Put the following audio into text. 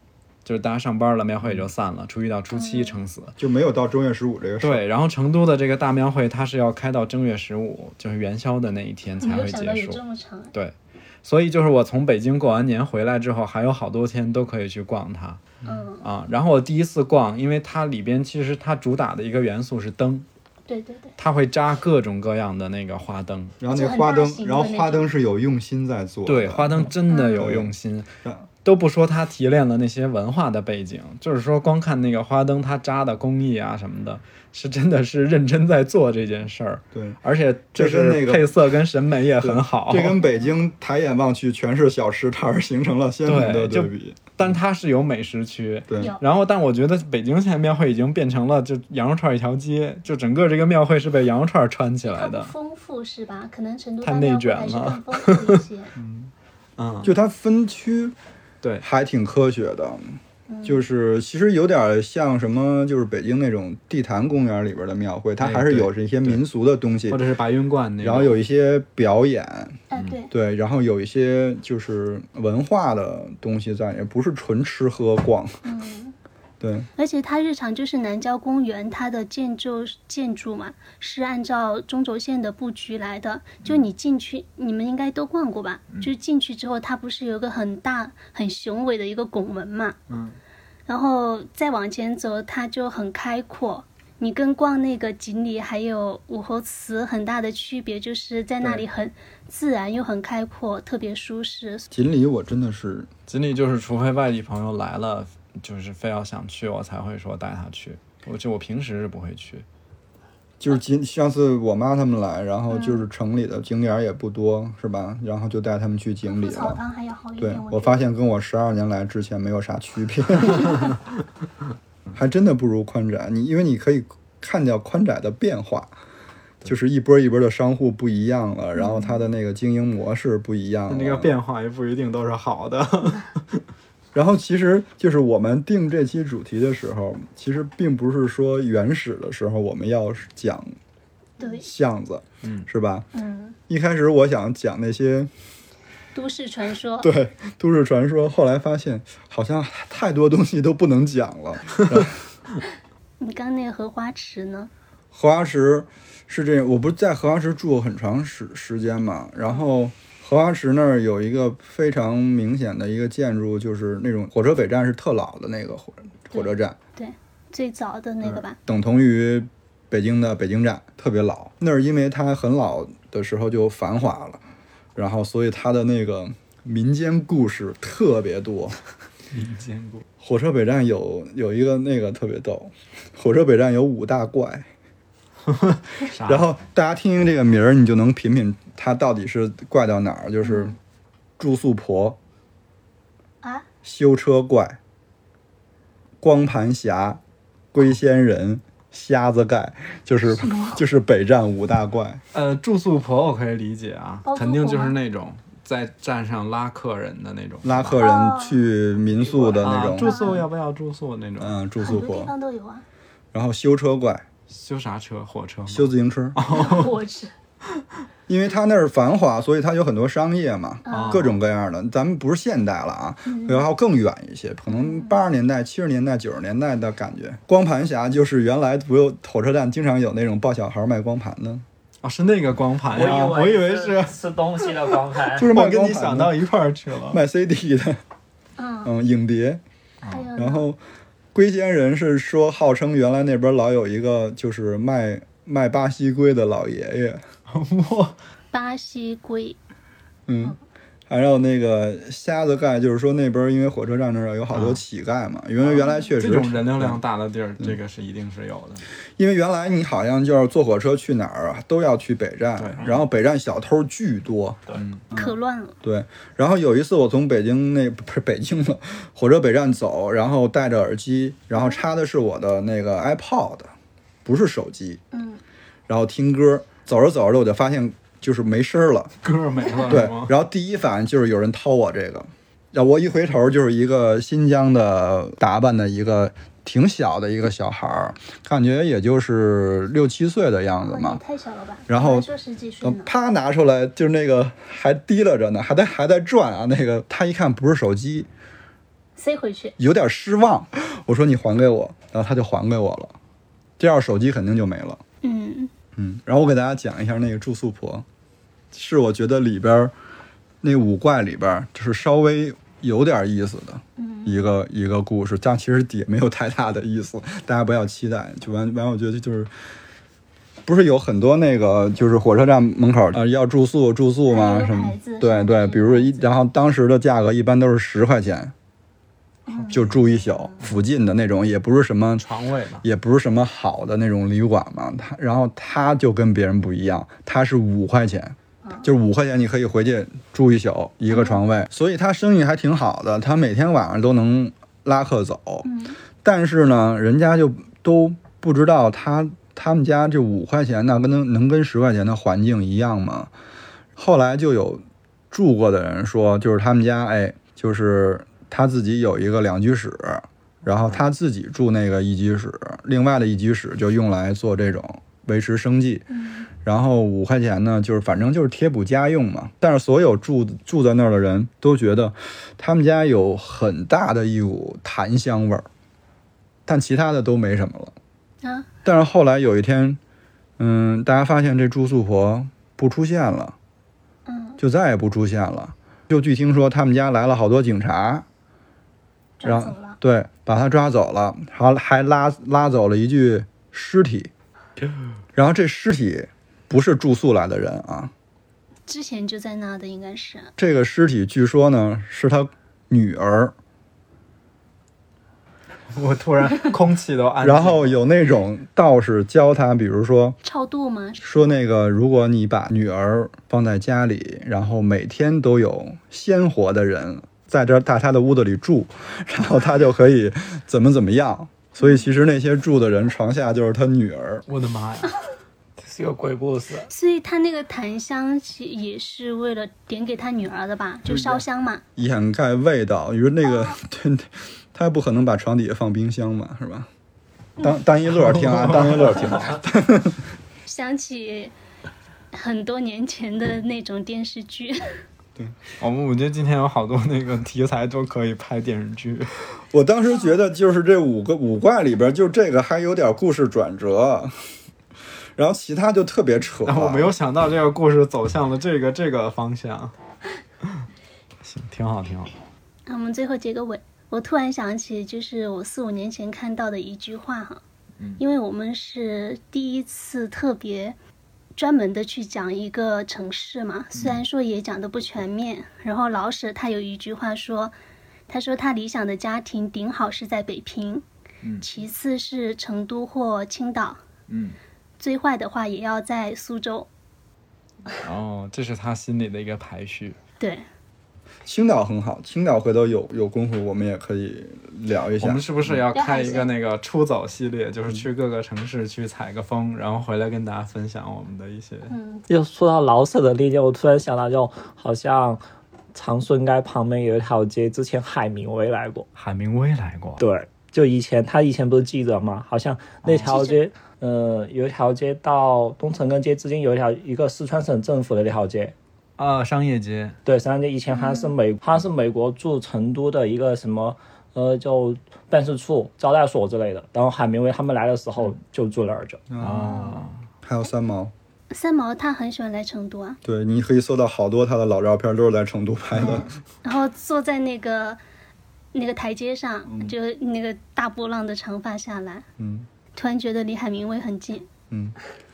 就是大家上班了，庙会也就嗯散了，初一到初七撑死。哦就没有到正月十五这个事儿。对，然后成都的这个大庙会，它是要开到正月十五，就是元宵的那一天才没有会想结到有束。这么长。对，所以就是我从北京过完年回来之后，还有好多天都可以去逛它。嗯，啊，然后我第一次逛，因为它里边其实它主打的一个元素是灯，对对对，它会扎各种各样的那个花灯。然后就那很花大灯，型然后的那花种灯是有用心在做的。对，花灯真的有用心，嗯都不说它提炼了那些文化的背景，就是说光看那个花灯它扎的工艺啊什么的，是真的是认真在做这件事儿，对，而且就这跟那是个配色跟审美也很好。这跟北京抬眼望去全是小吃摊儿形成了鲜明的对就比。但它是有美食区，对，有然后，但我觉得北京现在庙会已经变成了就羊肉串一条街，就整个这个庙会是被羊肉串串起它来不的。丰富是吧？可能成都太大庙内会卷还是了更丰富一些。呃嗯，就它分区对，还挺科学的，就是其实有点像什么，就是北京那种地坛公园里边的庙会，它哎还是对有这些民俗的东西或，者是白云观那然后有一些表演，哎，对，对，然后有一些就是文化的东西在，也不是纯吃喝逛。嗯，对，而且它日常就是南郊公园，它的建筑建筑嘛是按照中轴线的布局来的。就嗯你进去，你们应该都逛过吧？就进去之后，它不是有一个很大、很雄伟的一个拱门嘛？嗯，然后再往前走，它就很开阔。你跟逛那个锦里还有武侯祠很大的区别，就是在那里很自然又很开阔，特别舒适。锦里我真的是锦里就是，除非外地朋友来了，就是非要想去，我才会说带他去。我就我平时是不会去。就是今上次我妈他们来，然后就是城里的景点儿也不多，是吧？然后就带他们去景里比草了。堂还要好一对点。我觉发得现跟我十二年来之前没有啥区 别，还真的不如宽窄。你因为你可以看到宽窄的变化，就是一波一波的商户不一样了，然后它的那个经营模式不一样了。那个变化也不一定都是好的。 然后其实就是我们定这期主题的时候，其实并不是说原始的时候我们要讲对，巷子，嗯，是吧？嗯，一开始我想讲那些都市传说，对都市传说，后来发现好像太多东西都不能讲了。你刚那个荷花池呢？荷花池是这样，我不是在荷花池住过很长时时间嘛，然后荷花池那儿有一个非常明显的一个建筑，就是那种火车北站是特老的那个火火车站，对，最早的那个吧，等同于北京的北京站，特别老。那儿因为它很老的时候就繁华了，然后所以它的那个民间故事特别多。见过，火车北站有有一个那个特别逗，火车北站有五大怪，然后大家听听这个名儿，你就能品品它到底是怪到哪儿，就是住宿婆、啊，修车怪、光盘侠、龟仙人、瞎子盖，就是 就是北站五大怪。呃，住宿婆我可以理解啊包，租肯定就哦婆是吗那种在站上拉客人的那种，拉客人哦去民宿的那啊住种，宿要不要住宿那种？嗯，住很宿多地婆，方都有啊。然后修车怪、修啥车？火车吗？修自行哦车，我去， 因为它那儿繁华，所以它有很多商业嘛，哦啊各种各样的。咱们不是现代了啊，嗯然后更远一些，可能八十年代、七十年代、九十年代的感觉。光盘侠就是原来不有火车站经常有那种抱小孩卖光盘的，哦，是那个光盘呀，我哦我以为是，吃东西的光 盘就，是卖光我跟盘你的想到一块儿去 了。卖 CD 的，嗯，嗯，影碟。还有然呢，后龟仙人是说，号称原来那边老有一个就是卖卖巴西龟的老爷爷，哇，巴西龟，哦嗯，还有那个瞎子盖，就是说那边因为火车站那儿有好多乞丐嘛，因为原来确实啊这种人流量大的地儿，这个是一定是有的。因为原来你好像就是坐火车去哪儿啊，都要去北站，对然后北站小偷巨多，可乱了。对。然后有一次我从北京那不是北京的火车北站走，然后戴着耳机，然后插的是我的那个 iPod，不是手机，嗯，然后听歌，走着走着我就发现就是没声儿了，歌儿没 了，对是吗，然后第一反应就是有人掏我这个，然后我一回头就是一个新疆的打扮的一个挺小的一个小孩儿，感觉也就是六七岁的样子嗯哇，嘛你。太小了吧？然后还说十几岁呃呢，啪拿出来，就是那个还提拉着呢，还在还在转啊。那个他一看不是手机，塞回去。有点失望。我说你还给我，然后他就还给我了。这样手机肯定就没了。嗯，嗯，然后我给大家讲一下那个住宿婆，是我觉得里边儿那五怪里边儿就是稍微有点意思的嗯一个、一个故事，但其实也没有太大的意思， 大家不要期待。就完完，我觉得就是。不是有很多那个，就是火车站门口呃要住宿住宿吗？嗯还有什么牌子？对上对，面比如一，然后当时的价格一般都是十块钱，嗯就住一宿，附近的那种也不是什么床位嘛，也不是什么好的那种旅馆嘛。他然后他就跟别人不一样，他是五块钱，就是五块钱你可以回去住一宿一个床位，所以他生意还挺好的，他每天晚上都能拉客走。但是呢，人家就都不知道他他们家这五块钱呢，跟能能跟十块钱的环境一样吗？后来就有住过的人说，就是他们家哎，就是他自己有一个两居室，然后他自己住那个一居室，另外的一居室就用来做这种维持生计。然后五块钱呢，就是反正就是贴补家用嘛。但是所有住住在那儿的人都觉得，他们家有很大的一股檀香味儿，但其他的都没什么了。啊，但是后来有一天，嗯，大家发现这住宿婆不出现了，嗯，就再也不出现了。就据听说他们家来了好多警察，抓然走后了。对，把他抓走了，还还拉拉走了一具尸 体，然后这尸体不是住宿来的人啊，之前就在那的应该是，这个尸体据说呢是他女儿，我突然空气都安静。然后有那种道士教他，比如说超度吗？说那个，如果你把女儿放在家里，然后每天都有鲜活的人在这大他的屋子里住，然后他就可以怎么怎么样。 所以其实那些住的人床下就是他女儿， 我的妈呀！ 这是个鬼故事。所以他那个檀香其也是为了点给他女儿的吧，就烧香嘛。掩盖味道。你说那个， 对，他不可能把床底下放冰箱嘛，是吧？当当一乐听啊， 当一乐听。想起很多年前的那种电视剧，我们我觉得今天有好多那个题材都可以拍电视剧。我当时觉得，就是这五个五怪里边，就这个还有点故事转折，然后其他就特别扯。啊但我没有想到这个故事走向了这个这个方向。 行，挺好，挺好。那我们最后结个尾。我突然想起，就是我四五年前看到的一句话哈，因为我们是第一次特别专门的去讲一个城市嘛，虽然说也讲的不全面。然后老舍他有一句话说，他说他理想的家庭顶好是在北平，其次是成都或青岛，嗯，最坏的话也要在苏州。哦，这是他心里的一个排序。对，青岛很好，青岛回头有有功夫我们也可以聊一我下们。是不是要开一要个那个出走系列，就是去各个城市去采个风，然后回来跟大家分享我们的一些？嗯，又说到老舍的历练，我突然想到，就好像长顺街旁边有一条街，之前海明威来过。海明威来过，对，就以前他以前不是记者嘛，好像那条记街，呃，有一条街到东城跟街之间有一条一个四川省政府的那条街。啊，商业街，对，三街以前他是美，他是美国驻成都的一个什么，呃，就办事处、招待所之类的。然后海明威他们来的时候就住那儿就。啊，还有三毛，三毛他很喜欢来成都啊，对，你可以搜到好多他的老照片，都是在成都拍嗯的。然后坐在那个那个台阶上，就那个大波浪的长发下来，嗯，突然觉得离海明威很近。